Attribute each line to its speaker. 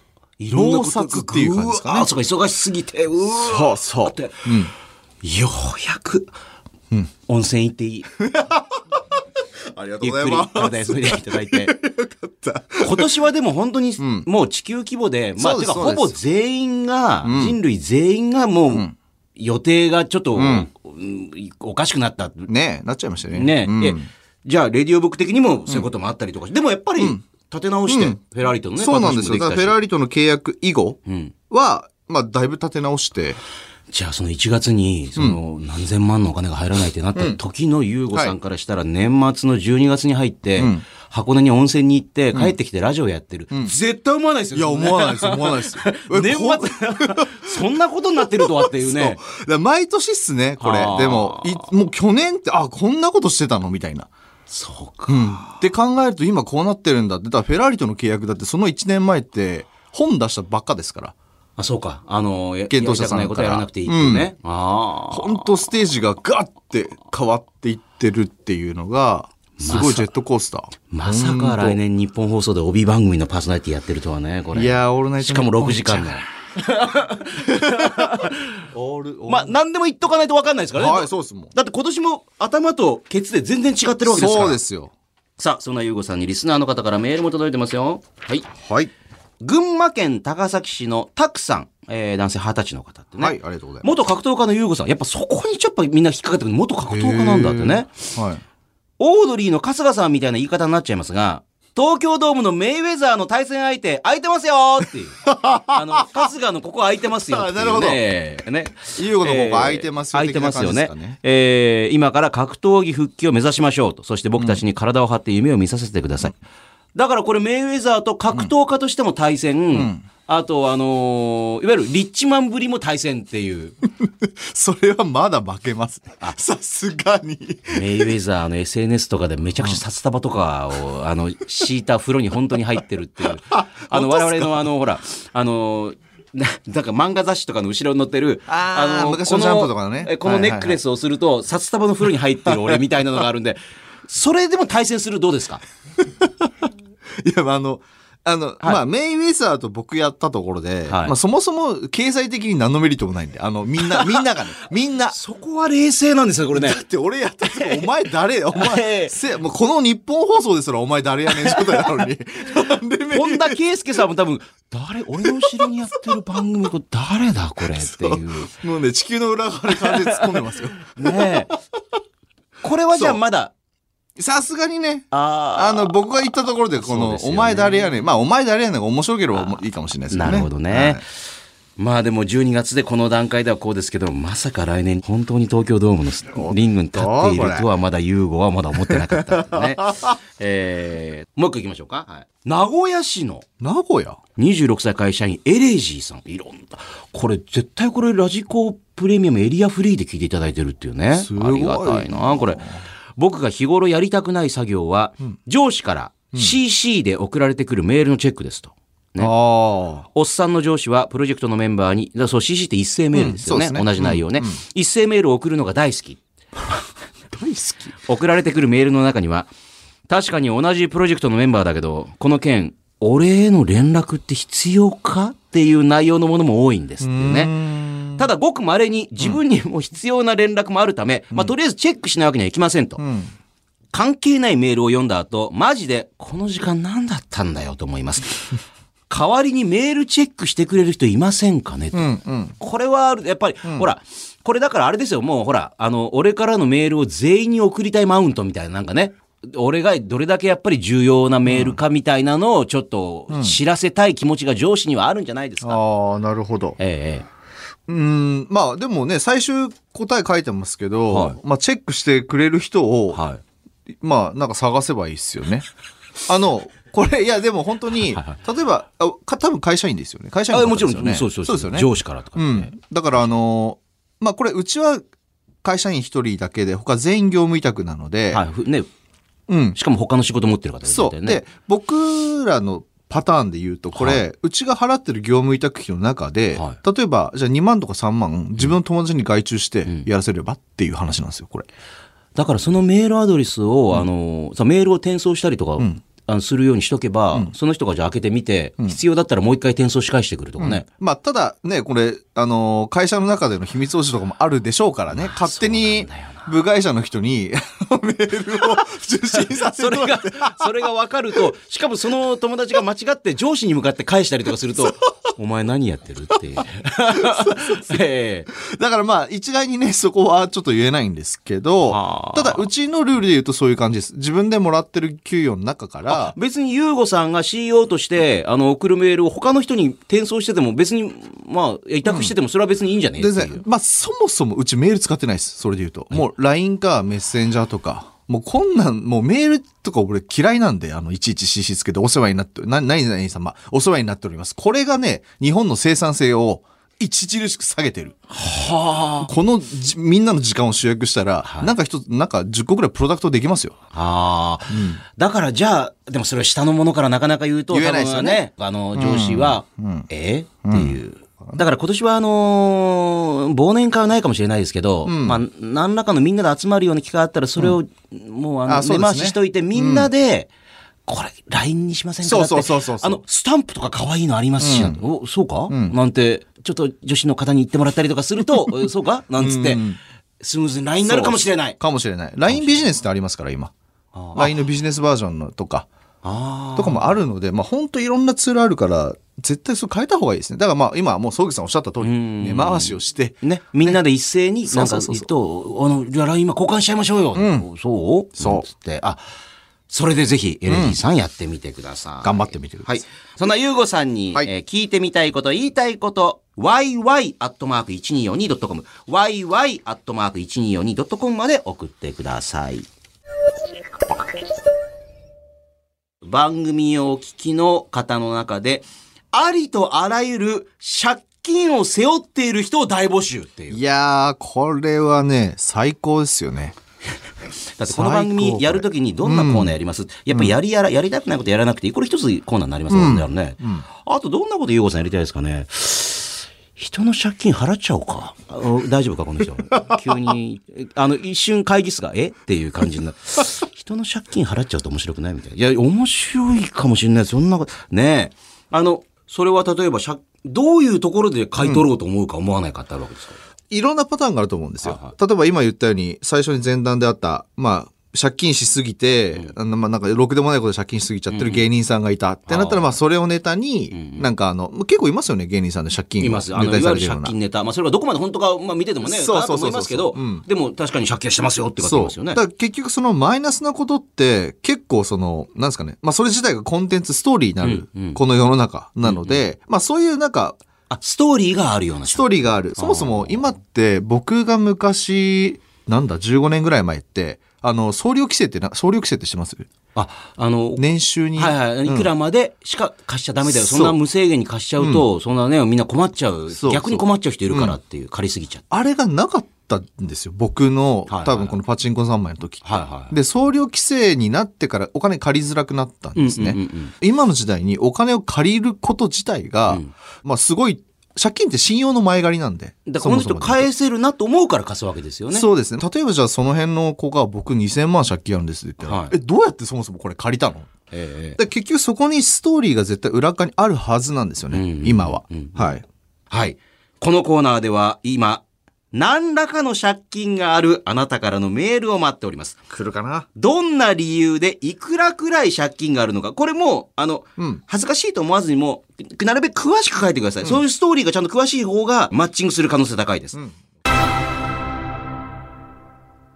Speaker 1: いろんなこと
Speaker 2: 忙殺っていう感じですかね
Speaker 1: うわそうか、忙しすぎて、うわ
Speaker 2: そうそ
Speaker 1: って、ようやく、温泉行っ ていい。
Speaker 2: ありがと
Speaker 1: ゆっくり体休めていただいて。今年はでも本当に、もう地球規模で、まあ、
Speaker 2: そう
Speaker 1: て
Speaker 2: です
Speaker 1: かほ
Speaker 2: そ
Speaker 1: ぼ
Speaker 2: うで
Speaker 1: 全員が、人類全員がもう、予定がちょっと、うんおかしくなった。
Speaker 2: ねえ、なっちゃいましたね。
Speaker 1: ね、
Speaker 2: うん
Speaker 1: えじゃあ、レディオブック的にもそういうこともあったりとか、でもやっぱり、立て直して、フェラーリとのね、
Speaker 2: そうなんですよ。
Speaker 1: パ
Speaker 2: だ
Speaker 1: ー
Speaker 2: からフ
Speaker 1: トナーシップもできたし
Speaker 2: ェラーリとの契約以後
Speaker 1: ん
Speaker 2: は、まあ、だいぶ立て直して、
Speaker 1: じゃあその1月にその何千万のお金が入らないってなった時の優吾さんからしたら年末の12月に入って箱根に温泉に行って帰ってきてラジオやってる、絶対思わないですよ
Speaker 2: いや、思わないです、思わないです。 え
Speaker 1: 年
Speaker 2: こう
Speaker 1: 末 そんなことになってるとはっていうね
Speaker 2: そうだから毎年っすね、これ
Speaker 1: あー。
Speaker 2: でも、いもう去年って、あ、こんなことしてたのみたいな。
Speaker 1: そう
Speaker 2: う
Speaker 1: か
Speaker 2: ん。って考えると今こうなってるんだって。だからフェラーリとの契約だって、その1年前って、本出したばっかですから。
Speaker 1: あ、そうか。あの、や
Speaker 2: 検討者
Speaker 1: やりた
Speaker 2: さ
Speaker 1: く
Speaker 2: んか
Speaker 1: な
Speaker 2: ら
Speaker 1: いことはやらなくていいっていうね。ああ。
Speaker 2: 本当ステージがガッて変わっていってるっていうのが、すごいジェットコースター。
Speaker 1: まさか来年日本放送で帯番組のパーソナリティやってるとはね、これ。
Speaker 2: いやー、オールナイト
Speaker 1: しかも6時間
Speaker 2: の
Speaker 1: の。
Speaker 2: オール、
Speaker 1: まあ、何でも言っとかないと分かんないですからね。
Speaker 2: はい、そうですもん。
Speaker 1: だって今年も頭とケツで全然違ってるわけですから。
Speaker 2: そうですよ。
Speaker 1: さあ、そんなゆうごさんにリスナーの方からメールも届いてますよ。はい。
Speaker 2: はい。
Speaker 1: 群馬県高崎市のたくさん、えー、男性二十歳の方ってね。
Speaker 2: はい、ありがとうございま
Speaker 1: 元格闘家のゆうごさん。やっぱそこにちょっとみんな引っかかってくる。元格闘家なんだってね。
Speaker 2: す。はい。
Speaker 1: オードリーの春日さんみたいな言い方になっちゃいますが、東京ドームのメイウェザーの対戦相手、空いてますよーっていう。あの、春日のここ空いてますよっていう、ね。
Speaker 2: あなるほど
Speaker 1: ね。
Speaker 2: 優吾の方が空いてますよ
Speaker 1: えー空いてますよ
Speaker 2: 的な感
Speaker 1: ね
Speaker 2: じですかね。
Speaker 1: えー今から格闘技復帰を目指しましょうと。そして僕たちに体を張って夢を見させてください。だからこれメイウェザーと格闘家としても対戦、あとあのーいわゆるリッチマンぶりも対戦っていう。
Speaker 2: それはまだ負けますね。さすがに。
Speaker 1: メイウェザーの SNS とかでめちゃくちゃ札束とかを、あの、敷いた風呂に本当に入ってる っていう。あの、我々のあの、ほら、あの、ななんか漫画雑誌とかの後ろに載ってる、
Speaker 2: あー昔の
Speaker 1: こ
Speaker 2: ジャンプとかのね
Speaker 1: えこのネックレスをすると、札束の風呂に入ってる俺みたいなのがあるんで、それでも対戦するどうですか
Speaker 2: いや、まああの、あの、まあ、メイウェザーと僕やったところで、
Speaker 1: はい
Speaker 2: まあ、そもそも経済的に何のメリットもないんで、あの、みん な、みんながね、みんな。
Speaker 1: そこは冷静なんですよ、これね。
Speaker 2: だって俺やったと こお前誰お前、
Speaker 1: ええ
Speaker 2: せ、もうこの日本放送ですらお前誰やねん状態なの に。なんでメイウ
Speaker 1: 本田圭佑さんも多分、誰、俺の後ろにやってる番組、これ誰だ、これっていう。
Speaker 2: もうね、地球の裏側に完全に突っ込んでますよ。
Speaker 1: ねえ。これはじゃあまだ、
Speaker 2: さすがにね、
Speaker 1: あー
Speaker 2: あの、僕が言ったところで、こ
Speaker 1: そう
Speaker 2: の、
Speaker 1: ですよ
Speaker 2: お
Speaker 1: ね
Speaker 2: 前誰やねん。まあ、お前誰やねんが面白ければいいかもしれないですけど
Speaker 1: な
Speaker 2: ね。
Speaker 1: るほどね。まあでも12月でこの段階ではこうですけど、まさか来年本当に東京ドームのリングに立っているとはまだ優吾はまだ思ってなかったってい うね。えー、もう一個行きましょうか。はい、名古屋市の
Speaker 2: はい。名古屋
Speaker 1: 26歳会社員エレジーさん。いろんな、これ絶対これラジコプレミアムエリアフリーで聞いていただいてるっていうね。
Speaker 2: すごい
Speaker 1: ありがたいな、これ。僕が日頃やりたくない作業は、上司から CC で送られてくるメールのチェックですと。ね
Speaker 2: ああ。
Speaker 1: おっさんの上司はプロジェクトのメンバーに、だからそう CC って一斉メールですよね。
Speaker 2: うんそうですね
Speaker 1: 同じ内容ね、一斉メールを送るのが大好き。
Speaker 2: 大好
Speaker 1: 送られてくるメールの中には、確かに同じプロジェクトのメンバーだけど、この件、俺への連絡って必要かっていう内容のものも多いんですっていうね。
Speaker 2: き。
Speaker 1: ただごく稀に自分にも必要な連絡もあるため、まあとりあえずチェックしないわけにはいきませんと。
Speaker 2: うん。
Speaker 1: 関係ないメールを読んだ後、マジで、この時間何だったんだよと思 います。代わりにメールチェックしてくれる人いませんかねと
Speaker 2: うん。うん。
Speaker 1: これは、やっぱり、ほら、これだからあれですよ、もうほら、あの、俺からのメールを全員に送りたいマウントみたいな、なんかね、俺がどれだけやっぱり重要なメールかみたいなのをちょっと知らせたい気持ちが上司にはあるんじゃないですか。
Speaker 2: ああ、なるほど。
Speaker 1: ええ
Speaker 2: うん。まあ、でもね、最終答え書いてますけど、
Speaker 1: はい
Speaker 2: まあ、チェックしてくれる人
Speaker 1: ええ、
Speaker 2: を、
Speaker 1: はい。
Speaker 2: まあ、なんか探せばいいっすよね。あの、これ、いや、でも本当に、例えば、あか多分会社員ですよね。会社員
Speaker 1: あ
Speaker 2: の
Speaker 1: も
Speaker 2: 方
Speaker 1: ち
Speaker 2: で
Speaker 1: ろ
Speaker 2: す
Speaker 1: ん、
Speaker 2: よ
Speaker 1: そう
Speaker 2: ね。
Speaker 1: そうそう
Speaker 2: ですよね。
Speaker 1: 上司からとか
Speaker 2: う
Speaker 1: ね、
Speaker 2: ん。だから、あのーまあ、これ、うちは会社員一人だけで、他全員業務委託なので、
Speaker 1: はいふね。
Speaker 2: うん。
Speaker 1: しかも他の仕事持ってる方です
Speaker 2: そ
Speaker 1: よ
Speaker 2: う。
Speaker 1: ね。
Speaker 2: で、僕らのパターンで言うと、これ、
Speaker 1: は
Speaker 2: うちが払ってる業務委託費の中で、
Speaker 1: は
Speaker 2: 例えば、じゃあ2万とか3万、自分の友達に外注してやらせればっていう話なんですよ、これ。
Speaker 1: だからそのメールアドレスを、あのさメールを転送したりとか、あのするようにしとけば、その人がじゃあ開けてみて、必要だったらもう一回転送し返してくるとかね、
Speaker 2: まあ、ただね、これ、あのー会社の中での秘密保持とかもあるでしょうからね、勝手に部外者の人にメールを受信させ
Speaker 1: そ
Speaker 2: る
Speaker 1: れ
Speaker 2: とか
Speaker 1: が、それが分かると、しかもその友達が間違って上司に向かって返したりとかすると、お前何やってるっていう。 ええ
Speaker 2: だからまあ、一概にね、そこはちょっと言えないんですけど
Speaker 1: あ、
Speaker 2: た
Speaker 1: ー
Speaker 2: だ、うちのルールで言うとそういう感じです。自分でもらってる給与の中から、
Speaker 1: 別にユーゴさんが CEO として、あの、送るメールを他の人に転送してても別に、まあ、委託しててもそれは別にいいんじゃねえって
Speaker 2: 全
Speaker 1: いう
Speaker 2: 然。、まあ、そもそもうちメール使ってないです。それで言うと。もう LINE かメッセンジャーとか。もうこんなん、もうメールとか俺嫌いなんで、あの、いちいち CC つけてお世話になって、な、何々様、お世話になっております。これがね、日本の生産性を著しく下げてる。
Speaker 1: は
Speaker 2: このじみんなの時間を集約したら、
Speaker 1: はい
Speaker 2: なんか一つ、なんか10個ぐらいプロダクトできますよ。
Speaker 1: あ。ああ、だからじゃあ、でもそれを下のものからなかなか言うと、
Speaker 2: 言えないですよね
Speaker 1: 多分あの、上司は、えっていう。だから今年はあのー忘年会はないかもしれないですけど、まあ、何らかのみんなで集まるような機会あったら、それを、もうあの
Speaker 2: あそう
Speaker 1: 根
Speaker 2: ですね
Speaker 1: 回ししといて、みんなで、これ、LINE にしませんかだって
Speaker 2: そうそうそうそうそう
Speaker 1: あの、スタンプとか可愛いのありますし、お、そうか、なんて、ちょっと女子の方に言ってもらったりとかすると、 えそうかなんつって、スムーズに LINE になるかもしれない。
Speaker 2: かもしれない。LINE ビジネスってありますから、今。LINE のビジネスバージョンのとか、
Speaker 1: あ
Speaker 2: とかもあるので、まあ本当いろんなツールあるから、絶対それ変えた方がいいですね。だからまあ今はもう、総口さんおっしゃった通り、根回しをして、
Speaker 1: ね、みんなで一斉に、なんか
Speaker 2: そうそうそう
Speaker 1: 言うと、あの、じゃあ LINE 今交換しちゃいましょうよ。そう
Speaker 2: そう
Speaker 1: なんつって、あ、それでぜひ、エレジーさんやってみてください。
Speaker 2: 頑張ってみてください
Speaker 1: はい。そんなユーゴさんに、
Speaker 2: はい
Speaker 1: えー聞いてみたいこと、言いたいこと、yy.1242.com、yy.1242.com まで送ってください。番組をお聞きの方の中で、ありとあらゆる借金を背負っている人を大募集っていう。
Speaker 2: いやー、これはね、最高ですよね。
Speaker 1: だってこの番組やるときにどんなコーナーやります、やっぱやりやら、やりたくないことやらなくていい。これ一つコーナーになりますもんね。ねあとどんなことゆうごさんやりたいですかね人の借金払っちゃおうか。あお大丈夫かこの 人。急に、えあの、一瞬会議室が、えっていう感じになる。人の借金払っちゃうと面白くないみたいな。いや、面白いかもしれない。そんなこと、ねえ。あの、それは例えば借、どういうところで買い取ろうと思うか思わないかってあるわけですか、
Speaker 2: いろんなパターンがあると思うんですよ。
Speaker 1: はいは
Speaker 2: 例えば今言ったように、最初に前段であった、まあ、借金しすぎて、あのまあ、なんか、ろくでもないことで借金しすぎちゃってる芸人さんがいたってなったら、まあ、それをネタに、なんかあの、結構いますよね、芸人さんで借金
Speaker 1: います。あの、いわゆる
Speaker 2: ような。
Speaker 1: 借金ネタ。まあ、それがどこまで本当か、まあ、見ててもね、
Speaker 2: そう
Speaker 1: かなと
Speaker 2: そうそう
Speaker 1: 思
Speaker 2: そう
Speaker 1: いますけど
Speaker 2: うん、
Speaker 1: でも確かに借金してますよって方いますよ
Speaker 2: だ。
Speaker 1: ね
Speaker 2: から結局そのマイナスなことって結構その、なんですかね。まあそれ自体がコンテンツ、ストーリーになる、
Speaker 1: うんうん
Speaker 2: この世の中なので、まあそういうなんか、
Speaker 1: あ、ストーリーがあるような
Speaker 2: ストーリーがある。そもそも今って僕が昔、なんだ、15年ぐらい前って、あの、総量規制ってな、総量規制ってしてます
Speaker 1: あ、あの、
Speaker 2: 年収に。
Speaker 1: はいはい。いくらまでしか貸しちゃダメだよ。そんな無制限に貸しちゃうと、そんなね、みんな困っちゃう
Speaker 2: そう。
Speaker 1: 逆に困っちゃう人いるからっていう、借りすぎちゃって。
Speaker 2: あれがなかったんですよ。僕の
Speaker 1: はいはいは、い
Speaker 2: 多分このパチンコ三昧の時って。
Speaker 1: はいはい
Speaker 2: で、総量規制になってからお金借りづらくなったんですね。
Speaker 1: うんうんうんうん
Speaker 2: 今の時代にお金を借りること自体が、まあすごい、借金って信用の前借りなんで。
Speaker 1: だからこの人
Speaker 2: そもそもね
Speaker 1: 返せるなと思うから貸すわけですよね。
Speaker 2: そうですね。例えばじゃあその辺の子が僕2000万借金あるんですって言ったら、
Speaker 1: はい
Speaker 2: え、どうやってそもそもこれ借りたの
Speaker 1: ええ。
Speaker 2: で結局そこにストーリーが絶対裏側にあるはずなんですよね、
Speaker 1: うん
Speaker 2: 今は、はい
Speaker 1: はい。このコーナーでは今、何らかの借金があるあなたからのメールを待っております。
Speaker 2: 来るかな
Speaker 1: どんな理由でいくらくらい借金があるのか。これも、あの、
Speaker 2: うん
Speaker 1: 恥ずかしいと思わずにも、なるべく詳しく書いてください。そういうストーリーがちゃんと詳しい方がマッチングする可能性高いです。
Speaker 2: うん